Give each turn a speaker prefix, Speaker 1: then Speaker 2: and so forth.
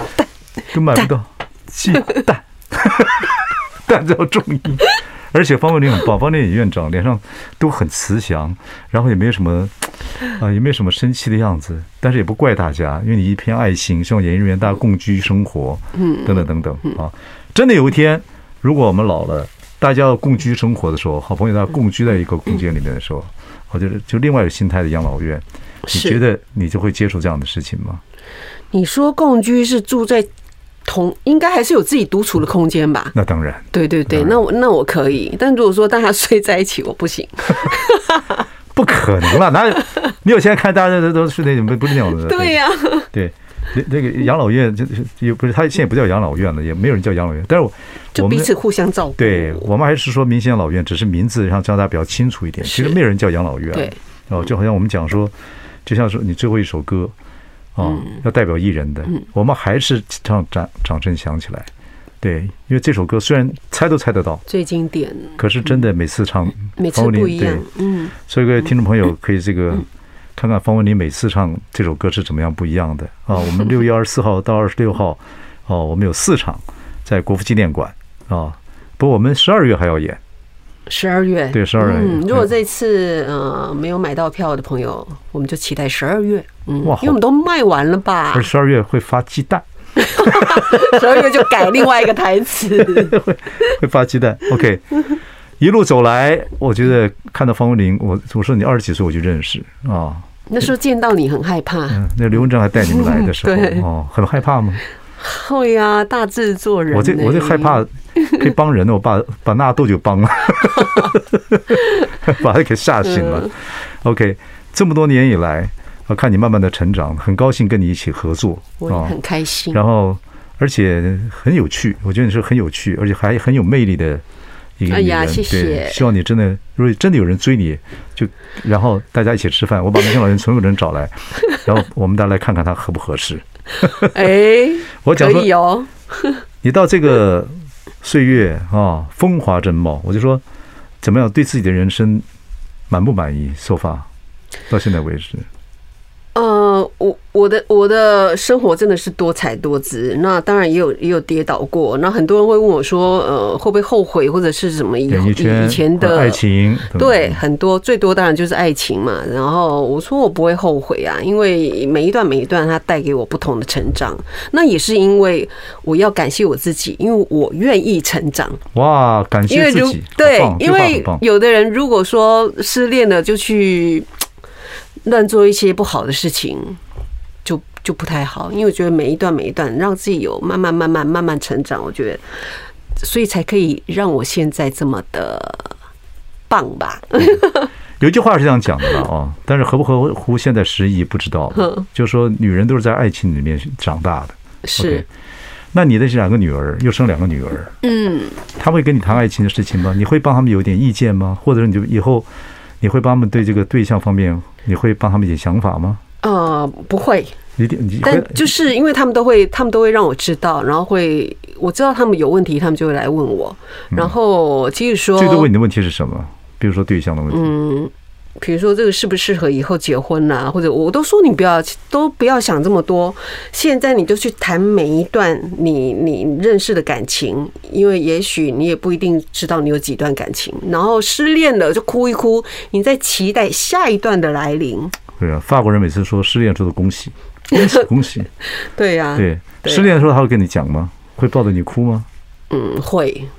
Speaker 1: 都买不到鸡蛋， 蛋字要重音。而且方文琳很棒，方文琳院长脸上都很慈祥，然后也没有什么，啊、也没有什么生气的样子，但是也不怪大家，因为你一片爱心，希望演艺人员大家共居生活，嗯，等等等等啊。真的有一天，如果我们老了，大家要共居生活的时候，好朋友大家共居在一个空间里面的时候，我觉得就另外有心态的养老院，你
Speaker 2: 是
Speaker 1: 觉得你就会接触这样的事情吗？
Speaker 2: 你说共居是住在同，应该还是有自己独处的空间吧？
Speaker 1: 那当然，
Speaker 2: 对对对，那我那我可以， 但如果说大家睡在一起，我 不行。
Speaker 1: 不可能了，哪有？你有现在看大家都都是那种不不是那种的，
Speaker 2: 对呀、
Speaker 1: 对，那那个养老院就是也不是，他现在不叫养老院了，也没有人叫养老院，但是我
Speaker 2: 就
Speaker 1: 我们
Speaker 2: 彼此互相照顾。
Speaker 1: 对我们还是说民间养老院，只是名字让大家比较清楚一点。其实
Speaker 2: 是
Speaker 1: 没有人叫养老院，
Speaker 2: 对，
Speaker 1: 哦，就好像我们讲说，就像说你最后一首歌啊、
Speaker 2: 嗯
Speaker 1: 要代表艺人的，我们还是让掌掌声响起来。对，因为这首歌虽然猜都猜得到，
Speaker 2: 最经典，
Speaker 1: 可是真的每次唱
Speaker 2: 嗯每次
Speaker 1: 方文琳
Speaker 2: 不一样
Speaker 1: 对。
Speaker 2: 嗯，
Speaker 1: 所以各位听众朋友可以这个看看方文琳每次唱这首歌是怎么样不一样的 啊。我们六月二十四号到二十六号，哦，我们有四场在国父纪念馆啊。不过我们十二月还要演，
Speaker 2: 十二月
Speaker 1: 对12月
Speaker 2: 嗯，
Speaker 1: 对
Speaker 2: 如果这次呃没有买到票的朋友，我们就期待十二月。嗯，
Speaker 1: 哇
Speaker 2: 因为我们都卖完 了吧
Speaker 1: 而，十二月会发鸡蛋，
Speaker 2: 十二月就改另外一个台 词。
Speaker 1: 会发鸡 蛋。OK，一路走来，我觉得看到方文琳，我我说你二十几岁我就认识啊，
Speaker 2: 那时候见到你很害怕，
Speaker 1: 嗯，那刘文正还带你们来的时
Speaker 2: 对
Speaker 1: 候，哦，很害怕吗？
Speaker 2: 会呀，大制作人呢。
Speaker 1: 我这我这害怕可以帮人呢，我把把纳豆就 帮了，把他给吓醒了
Speaker 2: 嗯。
Speaker 1: OK，这么多年以来，我看你慢慢的成长，很高兴跟你一起合作啊
Speaker 2: 我也很开心。
Speaker 1: 哦然后而且很有趣，我觉得你是很有趣，而且还很有魅力的一个
Speaker 2: 哎
Speaker 1: 女人。
Speaker 2: 呀谢谢
Speaker 1: 对，希望你真的，如果真的有人追你，就然后大家一起吃饭，我把梅香老人所有人找 来，然后我们大家来看看他合不合适。
Speaker 2: 哎，
Speaker 1: 我讲
Speaker 2: 可
Speaker 1: 说
Speaker 2: 以哦，
Speaker 1: 你到这个岁月啊、风华正茂，我就说怎么样对自己的人生满不满意？so far 到现在为止，
Speaker 2: 呃，我我的我的生活真的是多彩多姿，那当然也有也有跌倒过，那很多人会问我说，呃，会不会后悔或者是什么以
Speaker 1: 演艺圈、
Speaker 2: 以前的
Speaker 1: 爱情，嗯等等
Speaker 2: 对，很多最多当然就是爱情嘛。然后我说我不会后悔啊，因为每一段每一段它带给我不同的成长。那也是因为我要感谢我自己，因为我愿意成长。
Speaker 1: 哇，感
Speaker 2: 因
Speaker 1: 谢
Speaker 2: 为
Speaker 1: 自
Speaker 2: 如
Speaker 1: 己，
Speaker 2: 对
Speaker 1: 好棒，
Speaker 2: 因
Speaker 1: 这话很
Speaker 2: 为
Speaker 1: 棒
Speaker 2: 有的人如果说失恋了就去乱做一些不好的事情，就就不太好。因为我觉得每一段每一段让自己有慢慢慢慢慢慢成长，我觉得，所以才可以让我现在这么的棒吧。
Speaker 1: 有一句话是这样讲的了啊，但是合不合乎现在时宜不知道了。就是说，女人都是在爱情里面长大的。
Speaker 2: 是
Speaker 1: OK，那你的这两个女儿又生两个女儿，
Speaker 2: 嗯。
Speaker 1: 她会跟你谈爱情的事情吗？你会帮他们有点意见吗？或者你就以后你会帮他们对这个对象方面，你会帮他们一点想法吗？
Speaker 2: 呃，不会，
Speaker 1: 你点你会
Speaker 2: 但就是因为他们都会，他们都会让我知道，然后会我知道他们有问题，他们就会来问我，然后即使说
Speaker 1: 最，多嗯问你的问题是什么？比如说对象的问题，
Speaker 2: 嗯，比如说这个适不适合以后结婚呐、或者我都说你不要都不要想这么多，现在你就去谈每一段你你认识的感情，因为也许你也不一定知道你有几段感情，然后失恋了就哭一哭，你在期待下一段的来临，
Speaker 1: 对啊，法国人每次说失恋之后的恭 喜，恭喜恭喜，
Speaker 2: 对呀、
Speaker 1: 对，
Speaker 2: 对
Speaker 1: 失恋的时候他会跟你讲吗？会抱着你哭吗？
Speaker 2: 嗯，会。